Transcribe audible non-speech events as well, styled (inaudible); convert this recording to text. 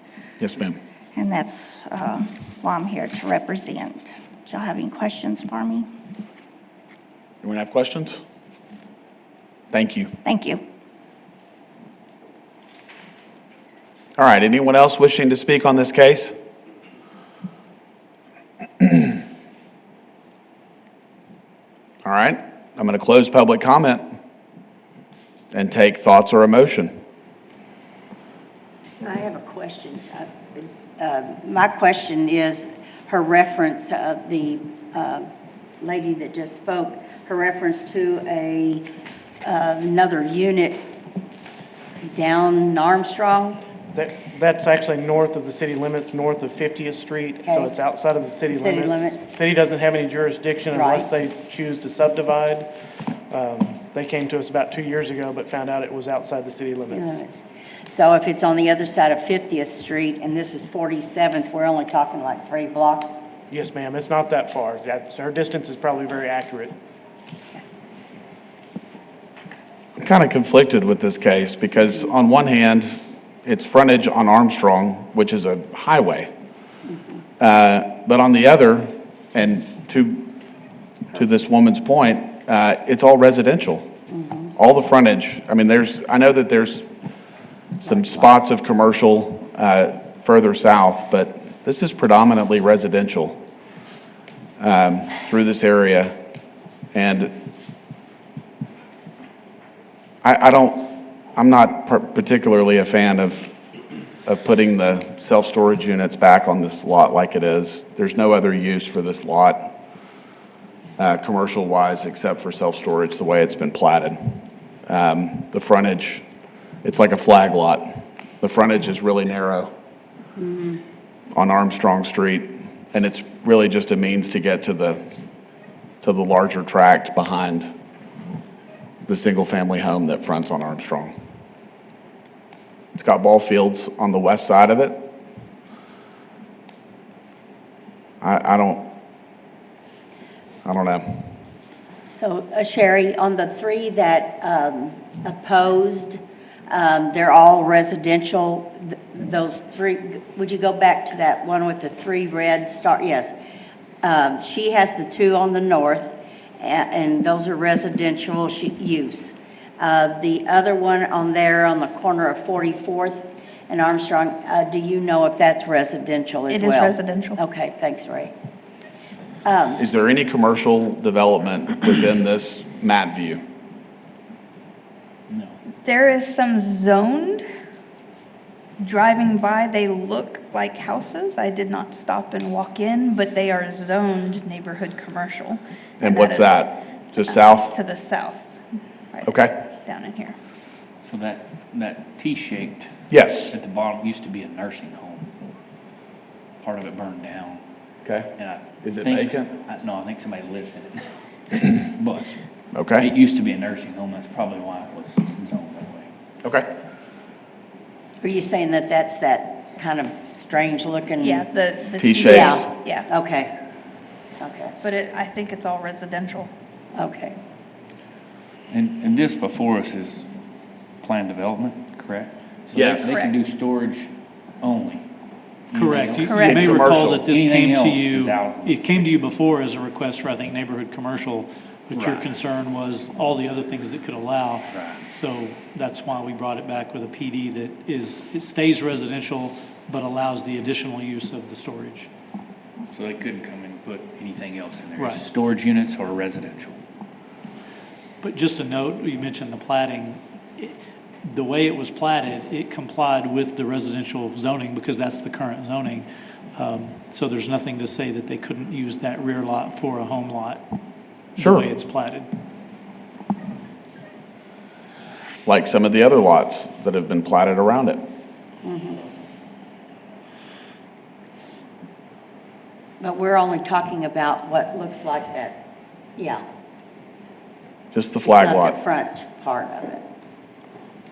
Yes, ma'am. And that's uh, why I'm here to represent. Do y'all have any questions for me? Anyone have questions? Thank you. Thank you. All right, anyone else wishing to speak on this case? All right, I'm going to close public comment and take thoughts or emotion. I have a question. Uh, My question is, her reference of the uh, lady that just spoke, her reference to a, uh, another unit down Armstrong? That, that's actually north of the city limits, north of 50th Street, so Okay. it's outside of the city City limits. limits. City doesn't have any jurisdiction unless Right. they choose to subdivide. Um, They came to us about two years ago, but found out it was outside the city limits. units. So if Uh, it's on the other side of 50th Street and this is 47th, we're only talking like three blocks? Yes, ma'am, it's not that far. That- Her distance is probably very accurate. I'm kind of conflicted with this case because on one hand, it's frontage on Armstrong, which is a highway. Uh, But on the other, and to, to this woman's point, uh, it's all residential. All the frontage, I mean, there's, I know that there's some spots of commercial uh, further south, but this is predominantly residential um, through this area. And I, I don't, I'm not par- particularly a fan of, of putting the self-storage units back on this lot like it is. There's no other use for this lot, uh, commercial-wise, except for self-storage, the way it's been platted. Um, the frontage, it's like a flag lot. The frontage is really narrow on Armstrong Street, and it's really just a means to get to the, to the larger tract behind the single-family home that fronts on Armstrong. It's got ball fields on the west side of it. I, I don't, I don't know. So uh, Sherry, on the three that um, opposed, um, they're all residential, Th- those three, would you go back to that one with the three red star, yes. Um, She has the two on the north, a- and those are residential sh- use. Uh, The other one on there on the corner of 44th and Armstrong, uh, do you know if that's residential as It is well? residential. Okay, thanks, Ray. Is there any commercial development within this map view? There is some zoned. Driving by, they look like houses. I did not stop and walk in, but they are zoned neighborhood commercial. And what's is, that? Just uh, south? To the south. right Okay. Down in here. So that, that T-shaped Yes. at the bottom used to be a nursing home. Part of it burned down, Okay. and I Is it think- vacant? I- No, I think somebody lives in it. (coughs) But it Okay. used to be a nursing home, that's probably why it was zoned that way. Okay. Are you saying that that's that kind of strange-looking? Yeah, the. the T T- shapes. Yeah. Yeah, Okay, okay, but it, I think it's all residential. okay. And, and this before us is planned development, correct? So they- Yes. They can do storage only. Correct. You- You Correct. may recall Commercial. that this Anything came to else is you, out. it came to you before as a request for, I think, neighborhood commercial, but your Right. concern was all the other things that could allow. Right. So that's why we brought it back with a PD that is, it stays residential, but allows the additional use of the storage. So they couldn't come and put anything else in there. Right. Storage units or residential. But just a note, you mentioned the plating. It- The way it was platted, it complied with the residential zoning because that's the current zoning. Um, So there's nothing to say that they couldn't use that rear lot for a home lot. Sure. The way it's platted. Like some of the other lots that have been platted around it. But we're only talking about what looks like that, yeah. Just the it's flag not lot. The front part of it.